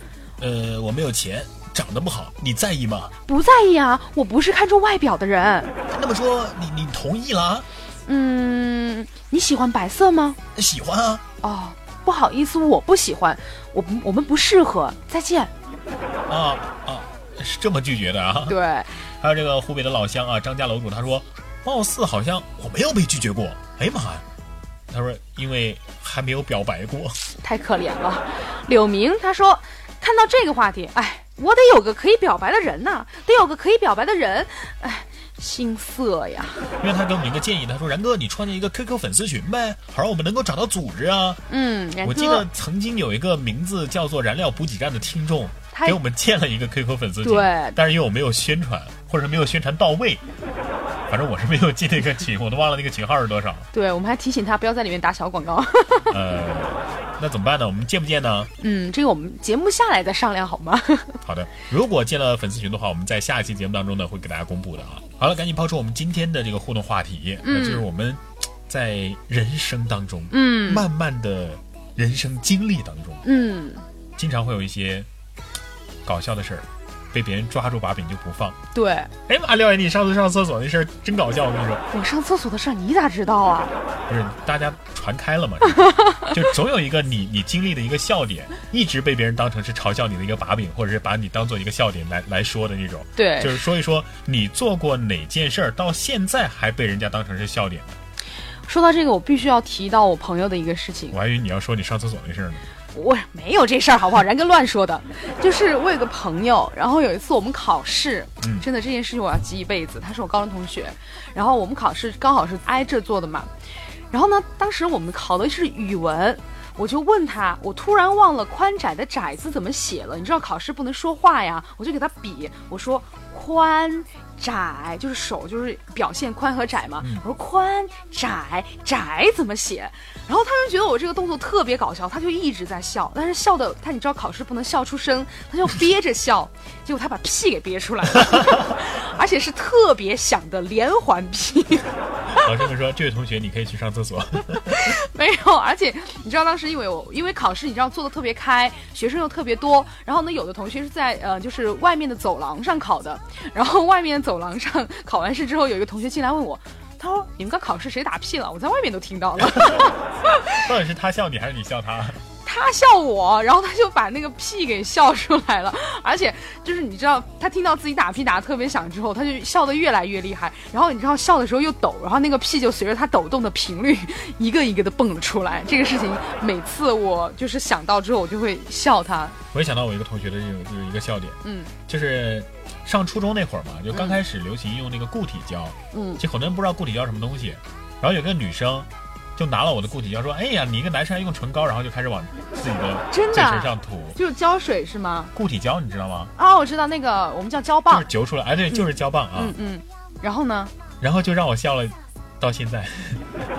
呃，我没有钱，长得不好，你在意吗？不在意啊，我不是看重外表的人。那么说，你你同意了啊？嗯，你喜欢白色吗？喜欢啊？哦，不好意思，我不喜欢，我不我们不适合。再见。啊啊，是这么拒绝的啊？对，还有这个湖北的老乡啊，张家楼主他说，貌似好像我没有被拒绝过。哎呀妈呀！他说因为还没有表白过。太可怜了。柳明他说，看到这个话题，哎，我得有个可以表白的人呐、得有个可以表白的人，哎，心塞呀。因为他给我们一个建议，他说然哥，你创建一个 QQ 粉丝群呗，好让我们能够找到组织啊。嗯，然我记哥得，曾经有一个名字叫做“燃料补给站”的听众，他给我们建了一个 QQ 粉丝群，对但是因为我没有宣传，或者是没有宣传到位，反正我是没有进那个群，我都忘了那个群号是多少。对我们还提醒他不要在里面打小广 告。呃，那怎么办呢？我们建不建呢？嗯，这个我们节目下来再商量好吗？好的，如果建了粉丝群的话，我们在下一期节目当中呢会给大家公布的啊。好了，赶紧抛出我们今天的这个互动话题，那就是我们在人生当中，嗯慢慢的人生经历当中，嗯，经常会有一些搞笑的事儿，被别人抓住把柄就不放。对哎呀妈，廖岩，你上次上厕所那事儿真搞笑，我跟你说，我上厕所的事儿你咋知道啊？不是大家传开了嘛，这 个就总有一个你你经历的一个笑点，一直被别人当成是嘲笑你的一个把柄，或者是把你当做一个笑点来来说的那种。对就是说一说你做过哪件事儿，到现在还被人家当成是笑点。说到这个，我必须要提到我朋友的一个事情。我还以为你要说你上厕所那事 儿呢。我没有这事儿，好不好？然哥乱说的，就是我有个朋友，然后有一次我们考试，嗯真的这件事情我要记一辈子。他是我高中同学，然后我们考试刚好是挨着做的嘛，然后呢，当时我们考的是语文。我就问他，我突然忘了宽窄的窄字怎么写了。你知道考试不能说话呀，我就给他比，我说宽窄，就是手就是表现宽和窄嘛。嗯我说宽窄窄怎么写？然后他就觉得我这个动作特别搞笑，他就一直在笑，但是笑的他你知道考试不能笑出声，他就憋着笑，结果他把屁给憋出来了， 而且是特别响的连环屁。老师们说，这位同学你可以去上厕所。没有，而且你知道当时因为我因为考试，你知道做的特别开，学生又特别多，然后呢，有的同学是在呃就是外面的走廊上考的，然后外面的走廊上考完试之后，有一个同学进来问我，他说你们刚考试谁打屁了？我在外面都听到了。到底是他笑你还是你笑他？他笑我，然后他就把那个屁给笑出来了， 而且就是你知道，他听到自己打屁打得特别响之后，他就笑得越来越厉害，然后你知道笑的时候又抖，然后那个屁就随着他抖动的频率一个一个的蹦了出来。这个事情每次我就是想到之后，我就会笑他。我也想到我一个同学的这种就是一个笑点，嗯就是上初中那会儿嘛，就刚开始流行用那个固体胶，嗯就很多人不知道固体胶什么东西，然后有个女生。就拿了我的固体胶说：“哎呀，你一个男生还用唇膏，然后就开始往自己的真的嘴唇上涂就是胶水是吗？固体胶，你知道吗？啊，我知道那个我们叫胶就棒是，揪出来，哎，对，就是胶棒啊。嗯嗯。然后呢，然后就让我笑了，到现在，